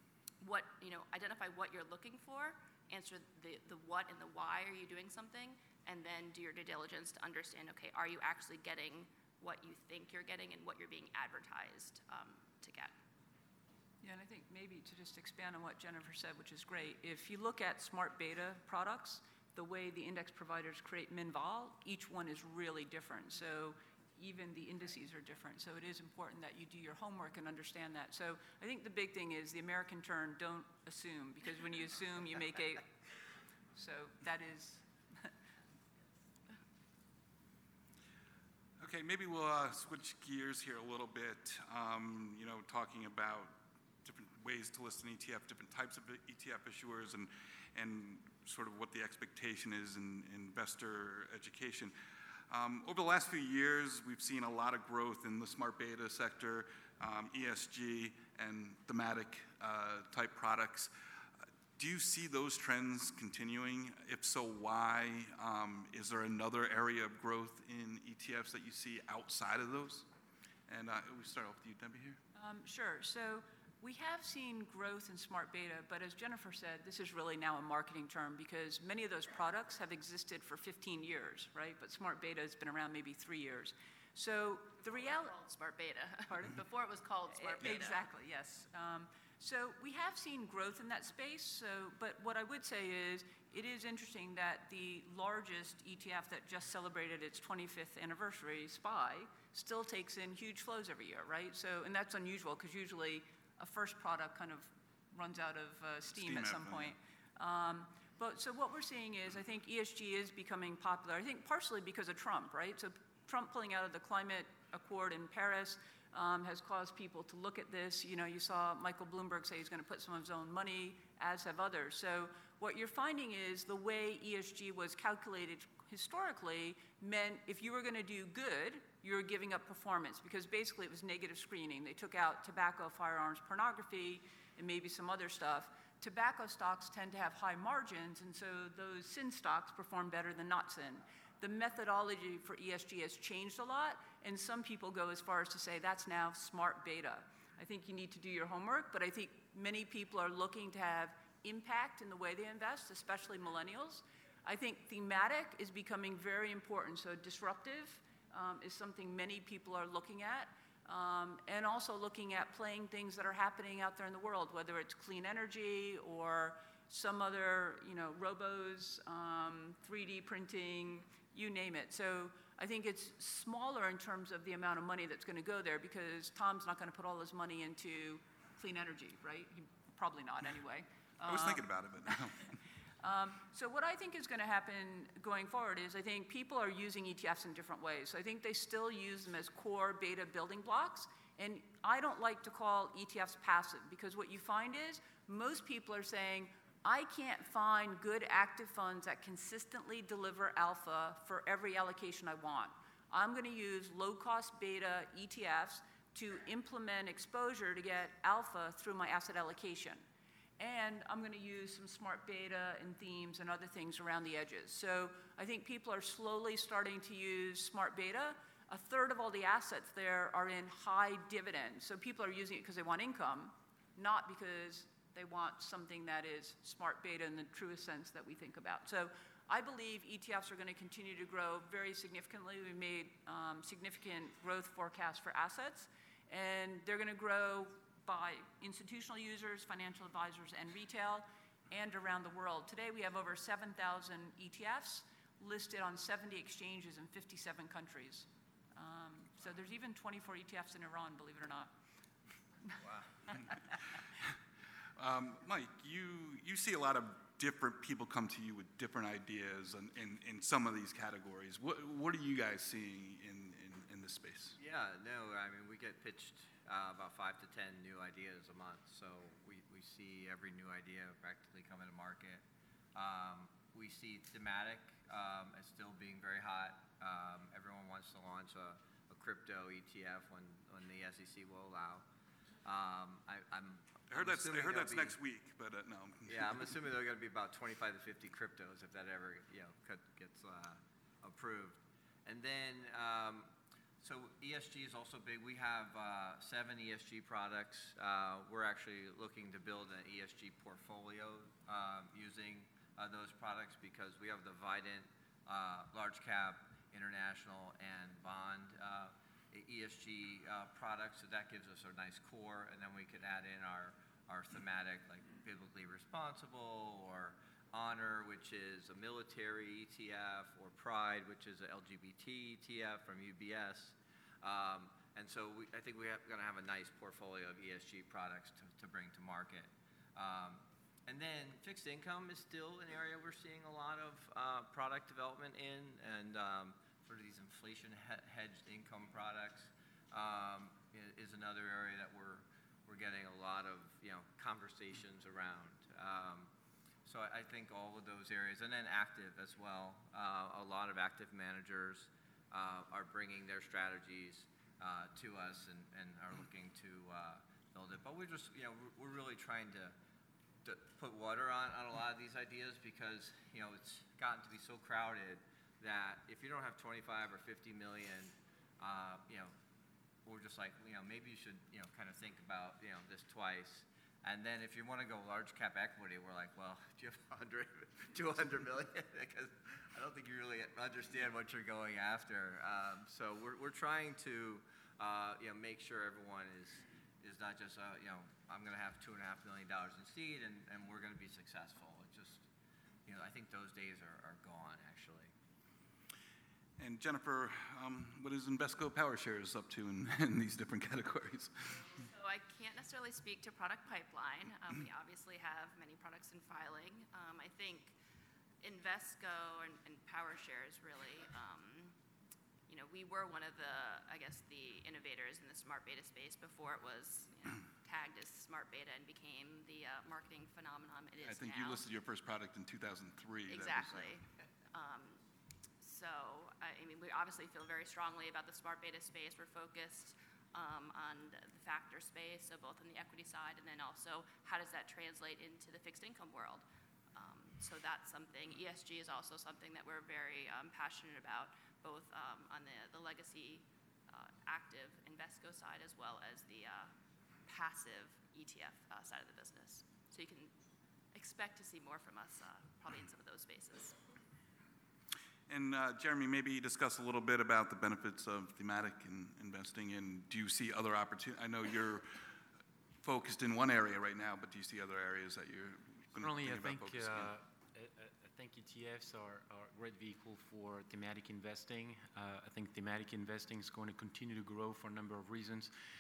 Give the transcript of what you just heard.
what you know. Identify what you're looking for answer the, the what and the why are you doing something, and then do your due diligence to understand, okay, are you actually getting what you think you're getting and what you're being advertised um, to get? Yeah, and I think maybe to just expand on what Jennifer said, which is great, if you look at smart beta products, the way the index providers create min vol, each one is really different. So even the indices are different. So it is important that you do your homework and understand that. So I think the big thing is the American term, don't assume, because when you assume, you make a. So that is. okay, maybe we'll uh, switch gears here a little bit. Um, you know, talking about different ways to list an ETF, different types of ETF issuers, and and sort of what the expectation is in, in investor education. Um, over the last few years, we've seen a lot of growth in the smart beta sector, um, ESG, and thematic uh, type products. Do you see those trends continuing? If so, why? Um, is there another area of growth in ETFs that you see outside of those? And uh, we start off with you, Debbie, here. Um, sure. So we have seen growth in smart beta, but as Jennifer said, this is really now a marketing term because many of those products have existed for 15 years, right? But smart beta has been around maybe three years. So the reality. Smart beta. Pardon? Before it was called smart beta. Exactly. Yes. Um, so we have seen growth in that space. So, but what I would say is, it is interesting that the largest ETF that just celebrated its 25th anniversary, SPY, still takes in huge flows every year, right? So, and that's unusual because usually a first product kind of runs out of uh, steam, Steam at some point. Um, but so what we're seeing is, I think ESG is becoming popular. I think partially because of Trump, right? So Trump pulling out of the climate accord in Paris um, has caused people to look at this. You know, you saw Michael Bloomberg say he's going to put some of his own money, as have others. So what you're finding is the way ESG was calculated historically meant if you were going to do good, you were giving up performance because basically it was negative screening. They took out tobacco, firearms, pornography, and maybe some other stuff. Tobacco stocks tend to have high margins, and so those sin stocks perform better than not sin. The methodology for ESG has changed a lot, and some people go as far as to say that's now smart beta. I think you need to do your homework, but I think many people are looking to have impact in the way they invest, especially millennials. I think thematic is becoming very important. So disruptive um, is something many people are looking at. Um, and also looking at playing things that are happening out there in the world, whether it's clean energy or some other, you know, robos, um, 3D printing, you name it. So I think it's smaller in terms of the amount of money that's going to go there because Tom's not going to put all his money into clean energy, right? He, probably not anyway. I was thinking about it, but no. Um, so what I think is going to happen going forward is I think people are using ETFs in different ways. So I think they still use them as core beta building blocks. And I don't like to call ETFs passive because what you find is most people are saying, I can't find good active funds that consistently deliver alpha for every allocation I want. I'm going to use low cost beta ETFs to implement exposure to get alpha through my asset allocation and I'm going to use some smart beta and themes and other things around the edges. So I think people are slowly starting to use smart beta. A third of all the assets there are in high dividends. So people are using it because they want income, not because they want something that is smart beta in the truest sense that we think about. So I believe ETFs are going to continue to grow very significantly. We made um, significant growth forecasts for assets, and they're going to grow by institutional users, financial advisors, and retail, and around the world. Today, we have over 7,000 ETFs listed on 70 exchanges in 57 countries. Um, so there's even 24 ETFs in Iran, believe it or not. Um, Mike, you, you see a lot of different people come to you with different ideas in, in, in some of these categories. What, what are you guys seeing in, in, in this space? Yeah, no, I mean, we get pitched uh, about five to 10 new ideas a month. So we, we see every new idea practically coming to market. Um, we see thematic um, as still being very hot. Um, everyone wants to launch a, a crypto ETF when, when the SEC will allow. Um, I, I'm I heard I'm that's, I heard that's be- next week, but uh, no. yeah, I'm assuming there are going to be about 25 to 50 cryptos if that ever, you know, gets uh, approved. And then, um, so ESG is also big. We have uh, seven ESG products. Uh, We're actually looking to build an ESG portfolio um, using uh, those products because we have the Vidant Large Cap International and Bond ESG products, so that gives us a nice core, and then we could add in our, our thematic, like biblically responsible, or honor, which is a military ETF, or pride, which is an LGBT ETF from UBS. Um, and so we, I think we're going to have a nice portfolio of ESG products to, to bring to market. Um, and then fixed income is still an area we're seeing a lot of uh, product development in, and um, sort of these inflation he- hedged income products um, is another area that we're we're getting a lot of you know conversations around. Um, so I, think all of those areas, and then active as well. Uh, a lot of active managers uh, are bringing their strategies uh, to us and, are looking to build it. But we're just you know we're, really trying to put water on, on a lot of these ideas because you know it's gotten to be so crowded that if you don't have 25 or 50 million, you know, we're just like you know maybe you should you know kind of think about you know this twice. And then if you want to go large cap equity, we're like, well, do you have 100, 200 million? because I don't think you really understand what you're going after. Um, so we're, we're trying to uh, you know make sure everyone is is not just uh, you know I'm going to have two and a half million dollars in seed and, and we're going to be successful. It just you know I think those days are, are gone actually. And Jennifer, um, what is Invesco PowerShares up to in, in these different categories? I can't necessarily speak to product pipeline. Um, we obviously have many products in filing. Um, I think Invesco and, and PowerShares really, um, you know, we were one of the, I guess, the innovators in the smart beta space before it was you know, tagged as smart beta and became the uh, marketing phenomenon it is I think now. you listed your first product in 2003. That was, uh, Exactly. Um, so, I mean, we obviously feel very strongly about the smart beta space. We're focused um, on the factor space, so both on the equity side and then also how does that translate into the fixed income world? Um, so that's something. ESG is also something that we're very um, passionate about, both um, on the, the legacy uh, active Invesco side as well as the uh, passive ETF uh, side of the business. So you can expect to see more from us uh, probably in some of those spaces. And uh, Jeremy, maybe discuss a little bit about the benefits of thematic in investing, and do you see other opportunities? I know you're focused in one area right now, but do you see other areas that you're going to Currently, think I about think, focusing uh. I think ETFs are are a great vehicle for thematic investing. Uh, I think thematic investing is going to continue to grow for a number of reasons.